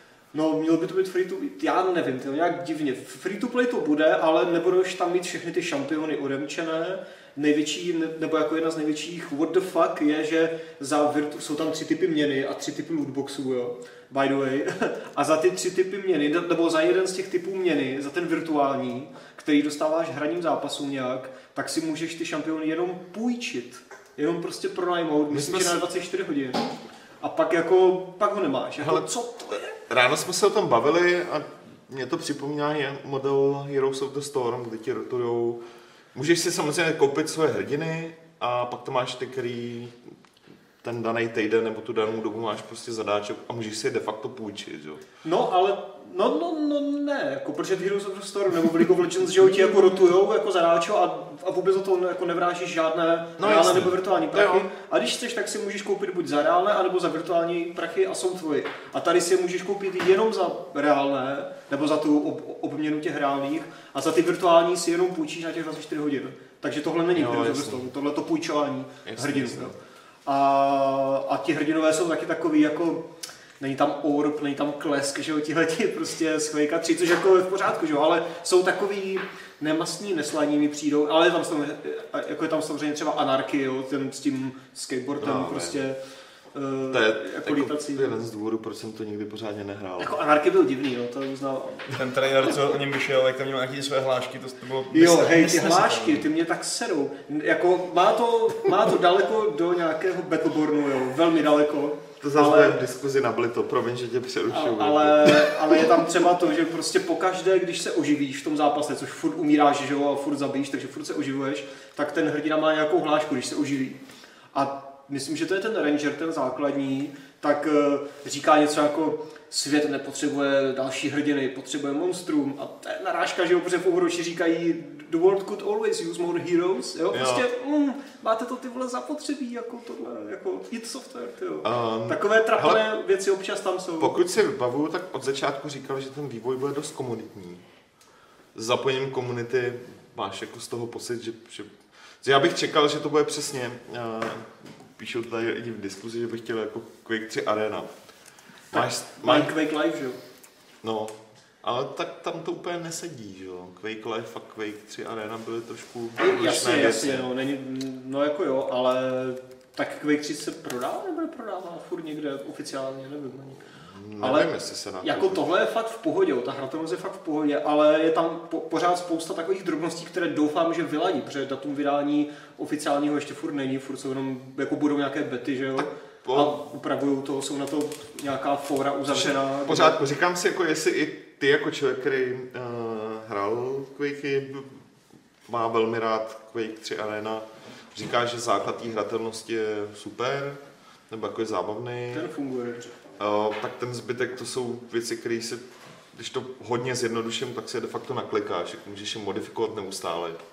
No, mělo by to být free to já nevím, to je nějak divně. Free to play to bude, ale nebudeš tam mít všechny ty šampiony odemčené. Největší, ne- nebo jako jedna z největších what the fuck je, že za virtu jsou tam tři typy měny a tři typy lootboxů, jo. By the way. A za ty tři typy měny, ne- nebo za jeden z těch typů měny, za ten virtuální, který dostáváš hraním zápasů nějak, tak si můžeš ty šampiony jenom půjčit. Jenom prostě pronajmout, My myslím, jsme že na si- 24 hodin. A pak jako, pak ho nemáš. Jako, Hele, co to je? Ráno jsme se o tom bavili a mě to připomíná je model Heroes of the Storm, kde ti rotujou. Můžeš si samozřejmě koupit svoje hrdiny a pak to máš ty, který ten daný týden nebo tu danou dobu máš prostě zadáček a můžeš si je de facto půjčit, jo. No, ale no, no, no, ne, jako protože ty Heroes of the Storm nebo v League of Legends, že jo, ti jako rotujou jako zadáčo a, a vůbec do toho jako nevrážíš žádné No, no, reálné jasně. nebo virtuální prachy. Jo. A když chceš, tak si můžeš koupit buď za reálné, anebo za virtuální prachy a jsou tvoji. A tady si je můžeš koupit jenom za reálné, nebo za tu ob, obměnu těch reálných a za ty virtuální si jenom půjčíš na těch 24 hodin. Takže tohle není Jo, Heroes of the jasně. Storm, tohle to půjčování Jasně, hrdinů. jasně. jo. A, a ti hrdinové jsou taky takový jako Není tam orb, není tam klesk, že jo, tihleti prostě z Quakea 3, což jako je v pořádku, že jo, ale jsou takový nemastní, neslaní mi přijdou, ale je tam samozřejmě, jako je tam samozřejmě třeba anarchy, jo, ten s tím skateboardem No, no, ne. prostě, eh, To je jako lítací. jeden z důvodů, proč jsem to nikdy pořádně nehrál. Jako anarchy byl divný, no, to uznávám. Ten trailer, co o něm vyšel, jak tam měl nějaké své hlášky, to, to bylo... Jo, nesne- hej, ty nesnesitelné. hlášky, ty mě tak serou. N- Jako, má to, má to daleko do nějakého Battlebornu, jo, velmi daleko. To zase ale... v diskuzi na Blito, promiň, že tě přerušuju. A- ale, ale je tam třeba to, že prostě pokaždé, když se oživíš v tom zápase, což furt umíráš, že jo, a furt zabíjíš, takže furt se oživuješ, tak ten hrdina má nějakou hlášku, když se oživí. A myslím, že to je ten ranger, ten základní, tak eh, říká něco jako svět nepotřebuje další hrdiny, potřebuje monstrum a to je narážka, že jo, protože v Overwatchi říkají the world could always use more heroes, jo, Jo. prostě mm, máte to ty vole zapotřebí, jako tohle, jako id software, ty jo. Um, Takové trapné věci občas tam jsou. Pokud si vybavuju, tak od začátku říkal, že ten vývoj bude dost komunitní. S zapojením komunity máš jako z toho pocit, že, že že já bych čekal, že to bude přesně, eh, píšou tady lidi v diskuzi, že bych chtěl jako Quake 3 Arena. Máš, máš, Mind Quake Live, že jo? no, ale tak tam to úplně nesedí, že jo. Quake Life a Quake 3 Arena byly trošku Jasně, odlišné jasně, věci. no, není, no jako jo, ale tak Quake 3 se prodává nebo prodává furt někde oficiálně, nevím ani. Nevím, Ale jestli se nakoupí. Jako tohle je fakt v pohodě, jo, ta hratelnost je fakt v pohodě, ale je tam po, pořád spousta takových drobností, které doufám, že vyladí, protože datum vydání oficiálního ještě furt není, furt jsou jenom, jako budou nějaké bety, že jo? Tak po- A upravují to, jsou na to nějaká fóra uzavřená. Pořád říkám si, jako jestli i ty jako člověk, který uh, hrál Quakey, má velmi rád Quake 3 Arena, říká, že základ té hratelnosti je super, nebo jako je zábavný, Ten funguje dobře. uh, tak ten zbytek to jsou věci, které si, když to hodně zjednoduším, tak si je de facto naklikáš, jako můžeš je modifikovat neustále.